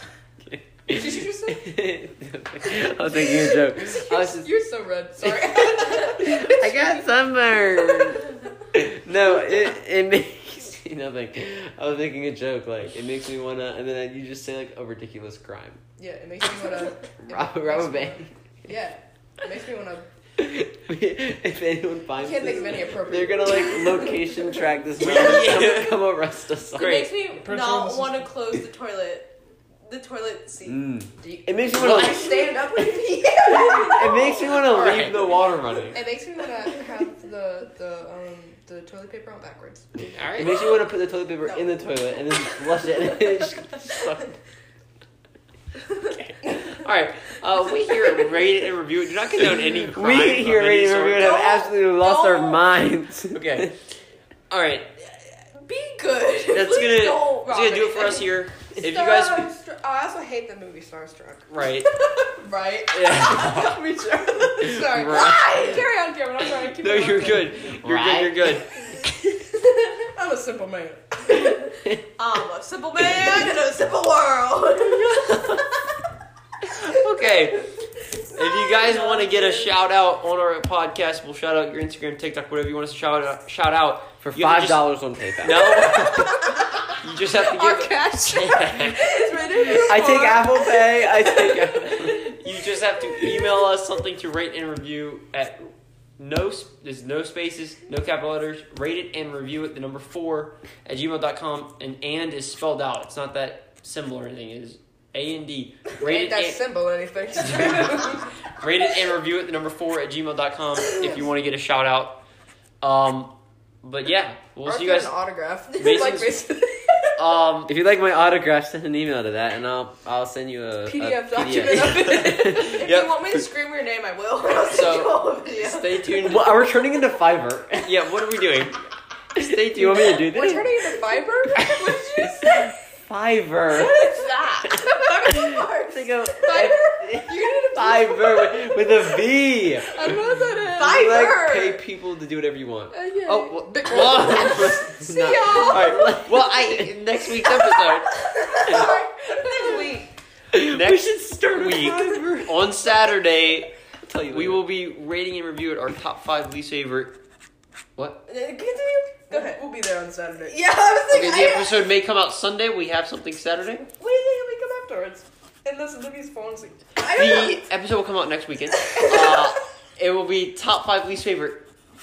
Did you just I was making a joke. I was just, You're so red. Sorry. I got sunburned. no, it it makes me nothing. I was making a joke. Like it makes me wanna, and then you just say like a ridiculous crime. yeah, it makes me want to. Rob, rob a bank. Yeah, it makes me want to. if I anyone finds can't think of this, any appropriate. they're gonna like location track this man. Yeah. Come, come arrest us. It Great. makes me Pretty sure this not is- want to close the toilet. The toilet seat. Mm. Do you- It makes me Well, wanna. I stand up with me. it makes me wanna All leave right. the water running. It makes me want to have the the um the toilet paper on backwards. All right. It makes you want to put the toilet paper No. in the toilet and then flush it and then it just suck. All right. Uh, we here at Rate and Review It do not condone any crime. We here of at any Radio sort. Review have absolutely lost No. our minds. Okay. All right. Be good. That's Please gonna, don't, that's gonna do it Robin. for us here. If you guys. Starstruck. Oh, I also hate the movie Starstruck. Right. Right? Yeah. Me too. Sorry. Right. Carry on, Cameron. I'm trying to keep No, it you're on. good. You're good. You're good. I'm a simple man. I'm a simple man in a simple world. Okay. If you guys want to get a shout out on our podcast, we'll shout out your Instagram, TikTok, whatever you want us to shout out. Shout out. For You have five to dollars on PayPal. No. you just have to Our give. cash It's ready to I take pour. Apple Pay. I take. Apple. You just have to email us something to rate and review at no s- there's no spaces, no capital letters. Rate it and review it. The number four at gmail.com and and is spelled out. It's not that symbol or anything. It is A and D. Rate Ain't it that and, symbol anything? Thank rate it and review it. The number four at gmail.com if you want to get a shout out. Um, but yeah, we'll see you guys. Uh, an autograph. Mason's- like Mason. Um, If you'd like my autograph, send an email to that, and I'll I'll send you uh, a a PDF PDF. If Yep. you want me to scream your name, I will. I'll send So- you all of the videos. stay tuned. well, we're turning into Fiverr. Yeah, what are we doing? Stay tuned. Do you want me to do We're this? turning into fiber? What did you say? Fiverr. What is that? They go Fiverr? You need a Fiverr with, with a V. I don't know what that You, Fiverr. like pay people to do whatever you want. is. Okay. Oh, well, Big- See See y'all. All right. Well, I next week's episode. Sorry. Next week. we Next should start week. a Fiverr. on Saturday, I'll tell you we later. will be rating and reviewing our top five least favorite. What? Uh, Continue. Go ahead. We'll be there on Saturday. Yeah, I was Okay, thinking. the I- episode may come out Sunday. We have something Saturday. What do you think we come afterwards? Unless Libby's phone's like, I don't uh, know. The episode will come out next weekend. Uh, it will be top five least favorite